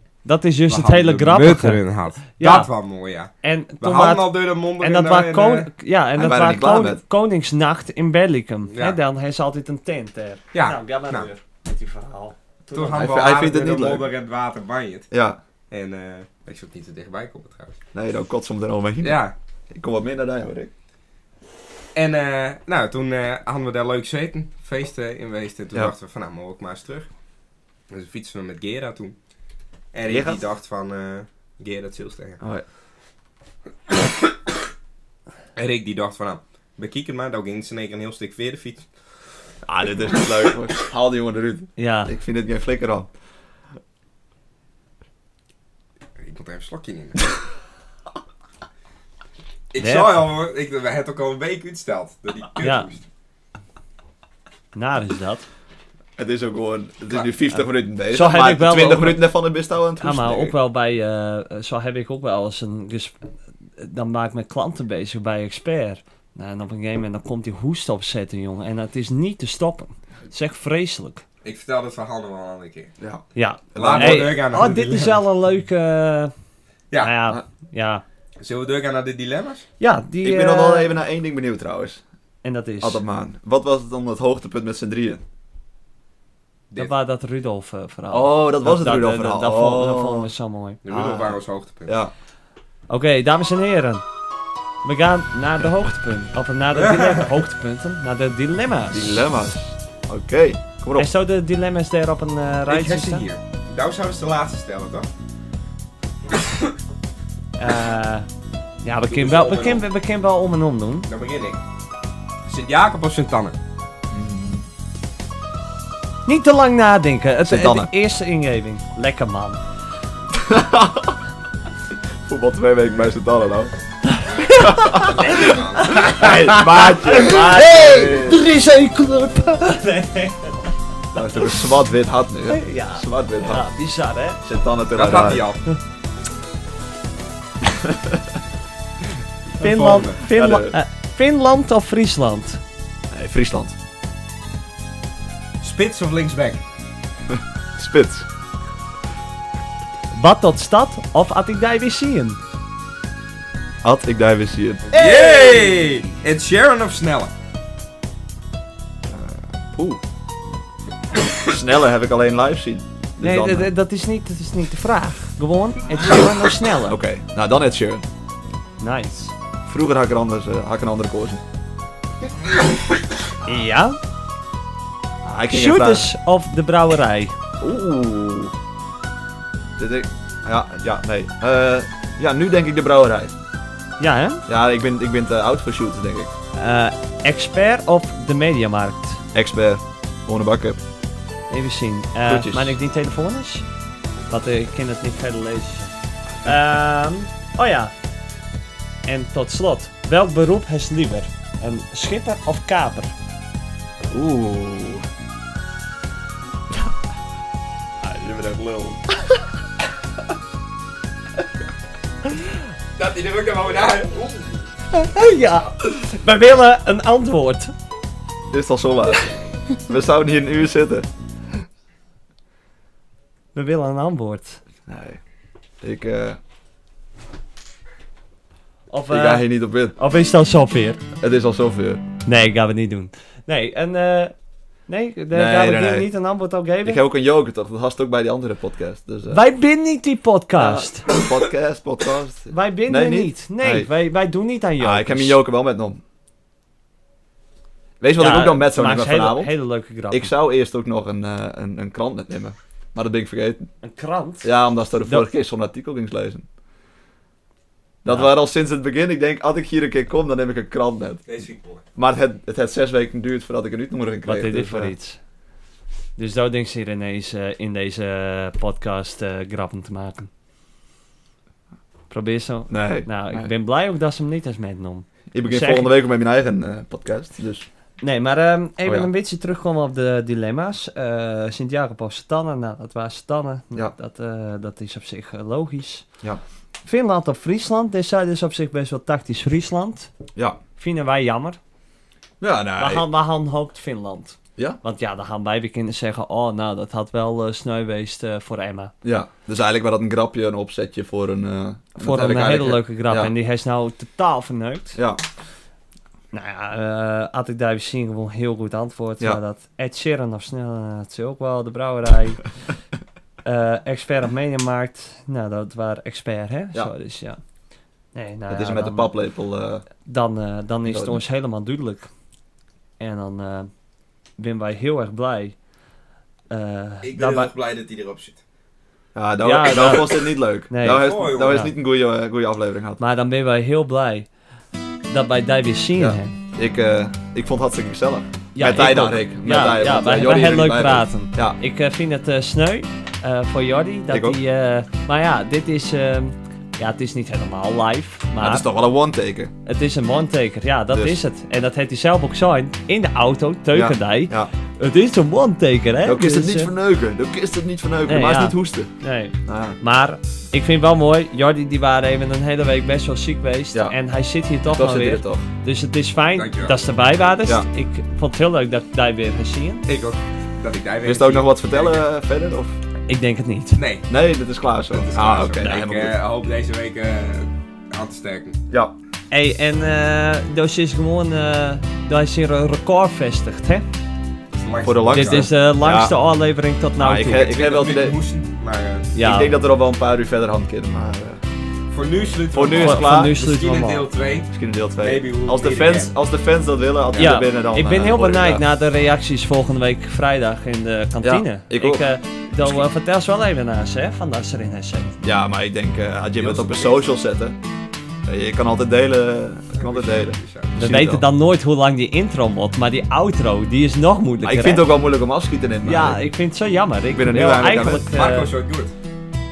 Dat is dus we het hele hadden grappige. mutteren had. Ja. Dat was mooi, ja. En We toen hadden wa- al door de mond. En dat was nou koning, ja, en wij dat waren was niet klaar koning- met. Koningsnacht in Bellicum. Ja. Hè, dan heeft ze altijd een tent daar. Ja, Nou, ga maar nou. door met die verhaal. Toen Toen dan- hadden we hij al vindt het door de niet leuk. modder en het water banjet. Ja, En eh, ik zat niet te dichtbij komen trouwens. nee, dan kotsen we er nou omheen. Ja, Ik kom wat meer naar daar, hoor ik. En eh, nou, toen eh, hadden we daar leuk zeten, feesten in geweest. En toen Ja. dachten we van, nou, mogen we ook maar eens terug. Dus fietsen we met Gera toen. En die, Gerard? dacht van, eh Gera Zielstenger. Oh, ja. En Rick die dacht van, nou, bekijk het maar. Dan ging ze in één keer een heel stuk verder fiets. Ah, dit is niet leuk, hoor. Haal die jongen eruit. Ja, Ik vind dit geen flikker aan. Ik moet even een slokje nemen. ik Ja. zou al, ik, we hebben het ook al een week uitgesteld. Dat die kut Ja. moest. naar is dat. Het is ook gewoon, het is nu 50 minuten bezig. Zo heb maar ik wel 20 ook- minuten daarvan de best aan het Ja, maar hoesten, ook denk ik. wel bij, eh, zo heb ik ook wel eens een gesp- dan maak ik met klanten bezig bij expert. Nou, en op een gegeven moment dan komt die hoest opzetten, jongen. En het is niet te stoppen. Het is echt vreselijk. Ik vertel dat verhaal nog wel een andere keer. Ja. Ja. Laten we Hey, doorgaan naar oh, de dit is dilemma's. wel een leuke... Ja. ja. ja, ja. Zullen we doorgaan naar de dilemma's? Ja, die... Ik ben nog wel Oh, eh, even naar één ding benieuwd trouwens. En dat is... Adam Maan. Wat was het dan het hoogtepunt met z'n drieën? Dat was dat Rudolf eh, verhaal. Oh, dat was het dat, Rudolf Dat, dat, vond- dat verhaal. Oh. vonden we zo mooi. De Rudolf Ah. waren ons hoogtepunt. Ja. Oké, dames en heren. We gaan naar de hoogtepunten. Of naar de dilemma- hoogtepunten. Naar de dilemma's. Dilemma's. Oké, kom maar op. En zo de dilemma's daar op een eh, ik rijtje heb ze staan? hier. Nou zouden ze de laatste stellen, toch? Eh, ja, we Doe kunnen dus wel, om we en kunnen- om. we kunnen wel om en om doen. Dan begin ik. Sint-Jacob of Sint-Anne? Niet te lang nadenken. Het, Sint-Anne. de eerste ingeving. Lekker man. Voetbal twee weken bij sint Anne nou. Lekker man. Hey, maatje, maatje. Er is een club. Nou is het ook een zwart-wit hart nu. hè? Ja. Zwart-wit hart. Ja, bizar hè. sint Anne Dat had hij al. Finland, volgende. Finla- Ja, de- eh, Finland of Friesland? Nee, Friesland. Spits of linksback? Spits. Wat tot stad of Attigdij weer zien? Had ik daar weer zien. Yay! Ed Sharon of Snelle? Oeh. Sneller heb ik alleen live zien. Dus Nee, dan, d- d- eh, dat is, niet, dat is niet de vraag. Gewoon, het is gewoon nog sneller. Oké, nou dan Ed Sheeran. Nice. Vroeger had ik er anders, eh, had ik een andere koers. in. Ja? Ah, ik ging echt Shooters of de brouwerij? vragen. Oeh. Dit ik... Ja, ja, nee. Eh, ja, nu denk ik de brouwerij. Ja hè? Ja, ik ben, ik ben te oud voor shooters, denk ik. Eh, expert of de mediamarkt? Expert. Gewoon een bak heb. Even zien. Eh Groetjes. maar ik die telefoon is? Want eh, ik kan het niet verder lezen. Ehm, oh ja. En tot slot. Welk beroep is liever? Een schipper of kaper? Oeh. Dat die er ook gewoon naar. Oh ja. We willen een antwoord. Dit is al zo laat. We zouden hier een uur zitten. We willen een antwoord. Nee. Ik, eh, Of, ik eh, ga hier niet op in. of is dat zover? Het is al zoveel. Nee, gaan we niet doen. Nee, en... eh, nee, daar Nee, gaan we nee, hier nee. niet een antwoord op geven. Ik heb ook een joker toch? Dat had ook bij die andere podcast. Dus, eh, Wij binden niet die podcast. ja, podcast, podcast. Wij binden Nou. Nee, niet? niet. Nee, Nee. Wij, wij doen niet aan jou. Ja, Ah, ik heb mijn joker wel metnom. Weet je wat Ja, ik ook dan met zou maar nemen is hele- vanavond? Hele, leuke grap. Ik zou eerst ook nog een, eh, een, een krant metnemen. Maar dat ben ik vergeten. Een krant? Ja, omdat ze de vorige Dat- keer zo'n artikel ging lezen. Dat Ja. waren al sinds het begin. Ik denk, als ik hier een keer kom, dan neem ik een krant met. Deze vind ik mooi. Maar het, het had zes weken geduurd voordat ik een uitnodiging kreeg. Wat is dit dus, voor eh, iets? Dus daar denkt ze hier ineens eh, in deze podcast eh, grappen te maken. Probeer zo. Nee. Nou, ik nee. ben blij ook dat ze hem niet als metnom. Ik begin Zeg- volgende week ook met mijn eigen eh, podcast. Dus Nee, maar ehm, even Oh ja. een beetje terugkomen op de dilemma's. Eh Sint-Jacob of Stannen, nou, dat waren Stannen. Ja. Dat, eh, dat is op zich eh, logisch. Ja. Finland of Friesland, dit zijn dus op zich best wel tactisch Friesland. ja. Vinden wij jammer. Ja, We nou. gaan, we gaan hoopt Finland. Ja? Want ja, dan gaan wij weer kinderen zeggen... oh, nou, dat had wel eh sneu geweest eh, voor Emma. Ja, dus eigenlijk was dat een grapje, een opzetje voor een... eh, dat voor heb een ik hele eigenlijk- eh, leuke grap. ja. En die is nou totaal verneukt. Ja, Nou ja, eh, had ik daar weer zien, gewoon heel goed antwoord. Ja. Maar dat Ed Sheeran of snel, eh, het is ook wel de brouwerij. Eh, expert op Mediamarkt. Nou, dat waren expert, hè? Ja. Zo, dus ja. Nee, nou dat ja, is met de dan- paplepel. eh, dan, eh, dan is het Doden. ons helemaal duidelijk. En dan eh zijn wij heel erg blij. Eh, Nou, Ik ben dat heel wij- erg blij dat hij erop zit. Ja, nou, Ja, nou nou- was dit niet leuk. Nee. Nou, is, Oh, jongen. nou is Ja. niet een goede, eh, goede aflevering gehad. Maar dan zijn wij heel blij dat wij daar weer zien. Ja. hè. Ik, eh, ik vond het hartstikke gezellig. Ja, met hij ik dan, ook. Rick. Met ja, hij, ja want, wij, eh, wij Jordi is heel er leuk niet bij. praten. Ja, Ik eh, vind het eh, sneu eh, voor Jordi. Dat Ik ook. hij, eh, maar ja, dit is... ehm, ja, het is niet helemaal live, maar dat is toch wel een one-taken. het is een one-taker. Ja, dat Dus. is het. En dat heeft hij zelf ook zijn in de auto, Teugendij. Ja. Het is een one-taker, hè? Dan is het Dus, niet eh, verneuken. Dan is het niet verneuken. Nee, maar het ja. is niet hoesten. Nee, Nou, ja. Maar ik vind wel mooi, Jordi die waren even een hele week best wel ziek geweest. Ja. En hij zit hier toch Toch nog zit hij er weer. toch. Dus het is fijn Dankjewel. dat ze erbij waren. Ja. Ik vond het heel leuk dat ik daar weer ga zien. Ik ook. Dat ik daar weer. Wist je ook nog wat vertellen eh, verder? Of? Ik denk het niet. Nee. Nee, dat is klaar zo. Dat is ah, klaar oké. zo. nou, ik helemaal goed. eh, hoop deze week eh, aan te sterken. Nou, Ja, hey, en eh dus is gewoon eh, daar is hier een record vestigd, hè? Langs- Voor de Dit langste. is de langste Ja. aflevering tot Maar nu ik toe. heb- ik heb wel het Met idee- moesten, maar eh, ja. Ik denk dat we er al wel een paar uur verder hand kunnen, maar eh, voor nu sluiten we Voor nu af. is Van- het klaar. van nu sluiten Misschien we in hem deel af. 2. misschien in deel 2. Maybe we'll Als de, meet fans, again. als de fans dat willen, als die Ja, er binnen dan... ik ben eh, heel hoor je benieuwd dat. naar de reacties volgende week vrijdag in de kantine. Ja, ik ook. eh, dan eh, vertel ze wel even naar ze, hè, van dat ze erin zijn. Ja, maar ik denk, eh, had je Deels het op een verkeerd. social zetten. eh, Je kan altijd delen. Je kan altijd delen. We dus, eh, Misschien weten wel. dan nooit hoe lang die intro moet, maar die outro, die is nog Maar moeilijker. Ah, ik vind hè? het ook wel moeilijk om afschieten in. maar- Ja, ik vind het zo jammer. Ik, ben er wil heel erg aan eigenlijk... eh, Marco, zo doe het.